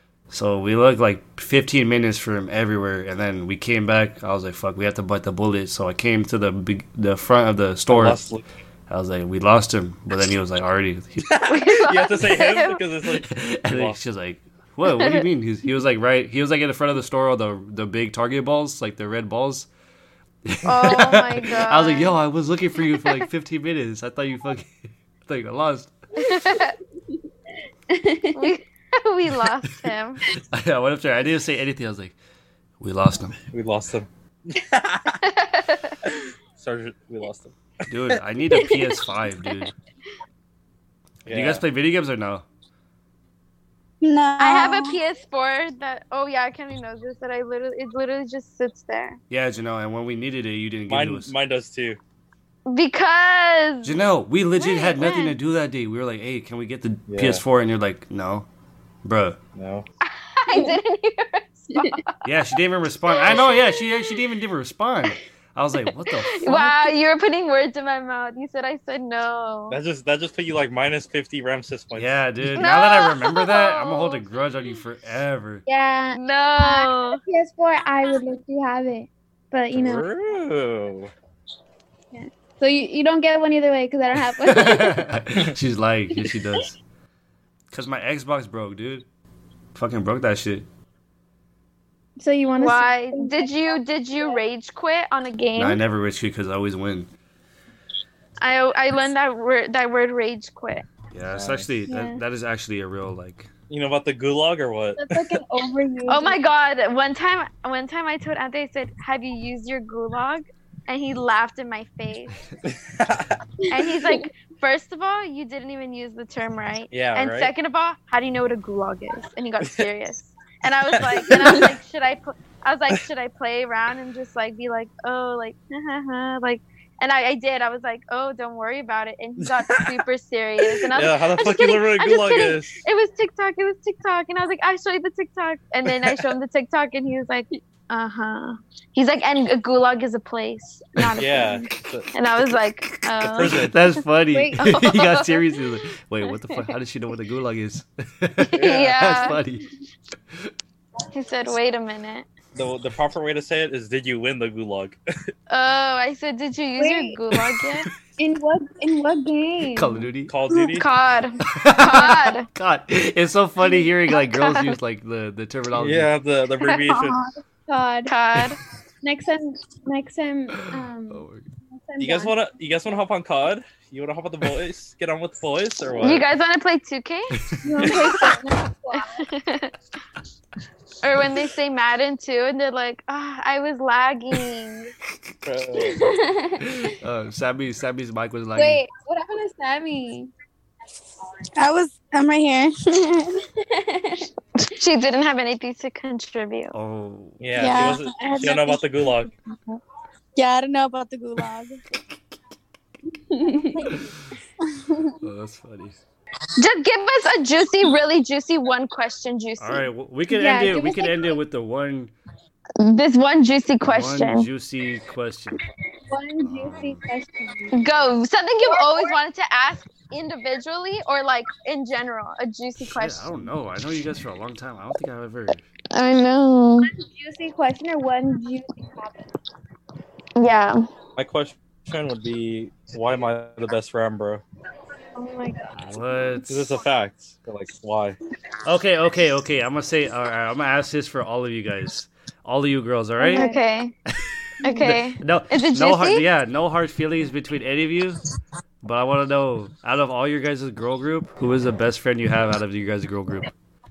So we looked like 15 minutes for him everywhere, and then we came back. I was like, "Fuck, we have to bite the bullet." So I came to the big, the front of the store. Lost Luke. I was like, "We lost him," but then he was like, "Already." you have to say him because it's like and then Lost. she's like, "What? What do you mean?" He's, he was like, "Right." He was like in the front of the store, the the big Target balls, like the red balls. Oh my god! I was like, "Yo, I was looking for you for like 15 minutes. I thought you fucking, I thought you got lost. we, we lost him. I went up there. I didn't say anything. I was like, "We lost him, we lost him. Sergeant, we lost him. dude. I need a PS5, dude. Yeah. Do you guys play video games or no? No, I have a PS4 that. Oh yeah, I kind of know this. That I literally, it literally just sits there Yeah, Janelle. And when we needed it, you didn't give it mine, to us. mine does too. because Janelle, we legit Wait, had nothing to when? do that day. We were like, "Hey, can we get the Yeah. PS4?" And you're like, "No, bruh." No. I didn't even respond. Yeah, she didn't even respond. I know. Yeah, she she didn't even didn't respond. I was like, what the fuck? wow, you were putting words in my mouth. You said I said no. That just that just put you like minus fifty Ramses points. Yeah, dude. Now that I remember that, I'm gonna hold a No. grudge on you forever. Yeah, no. PS4, I would let you have it, but you know, Ooh. so you, you don't get one either way because I don't have one. She's like, yeah, she does. Cause my Xbox broke, dude. Fucking broke that shit. so you want to? Why did you did you rage quit on a game? No, I never rich you because I always win. I I learned that word that word rage quit. Yeah, it's Nice. actually Yeah. That, that is actually a real like. You know about the gulag or what? That's like an overuse. Oh my god! One time, one time I told Ante, I said, "Have you used your gulag?" And he laughed in my face. and he's like, first of all, you didn't even use the term right." Yeah, and right. second of all, how do you know what a gulag is?" And he got serious. And I was like, and I was like, should I? Pl-? I was like, should I play around and just like be like, oh, like, like. And I, I did. I was like, "Oh, don't worry about it." And he got super serious. And I was Yeah, how the I'm just fuck you kidding. live in a I'm just gulag kidding. is? it was TikTok. It was TikTok. And I was like, I show you the TikTok. And then I showed him the TikTok and he was like, uh huh. He's like, and a gulag is a place, not a Yeah, thing." the, And I was like, the oh. prison. That's funny. Wait. he got serious. He was like, Wait, what the fuck? How does she know what the gulag is? That's yeah. funny. He said, wait a minute. The, the proper way to say it is, did you win the gulag? Oh, I said, did you use Wait. your gulag yet? In what in what game? Call of Duty. Call of Duty. COD. God. It's so funny hearing like girls use like the, the terminology. Yeah, the the abbreviation. God. COD. Next time, next time, um, Oh my God. next time You guys John- wanna you guys wanna hop on COD? You wanna hop on the boys? Get on with the boys or what? You guys want to play 2K? you wanna play Fortnite? or when they say Madden 2 and they're like, ah, I was lagging. Bro. Uh, Sammy, Sammy's mic was like, Wait, what happened to Sammy? I was. I'm right here. she didn't have anything to contribute. oh, Yeah, Yeah, she wasn't. I had She don't know about the gulag. yeah, I don't know about the gulag. oh, that's funny. Just give us a juicy, really juicy one question, juicy. All right, well, we can Yeah, end it. give We us, can like, end it with the one, This one juicy one question. juicy question. One juicy question. Go. Something you've always wanted to ask individually or like in general, a juicy Shit, I question. don't know. I know you guys for a long time. I don't think I've ever. I know. Juicy question or one juicy topic? Yeah. My question would be, why am I the best RAM, bro? Oh my god. What? This is a fact. But like, why? Okay, okay, okay. I'm gonna say. All right, I'm gonna ask this for all of you guys, all of you girls. All right. Okay. Okay. No, Is it no hard. juicy? Yeah, no hard feelings between any of you. But I want to know, out of all your guys' girl group, who is the best friend you have out of your guys' girl group?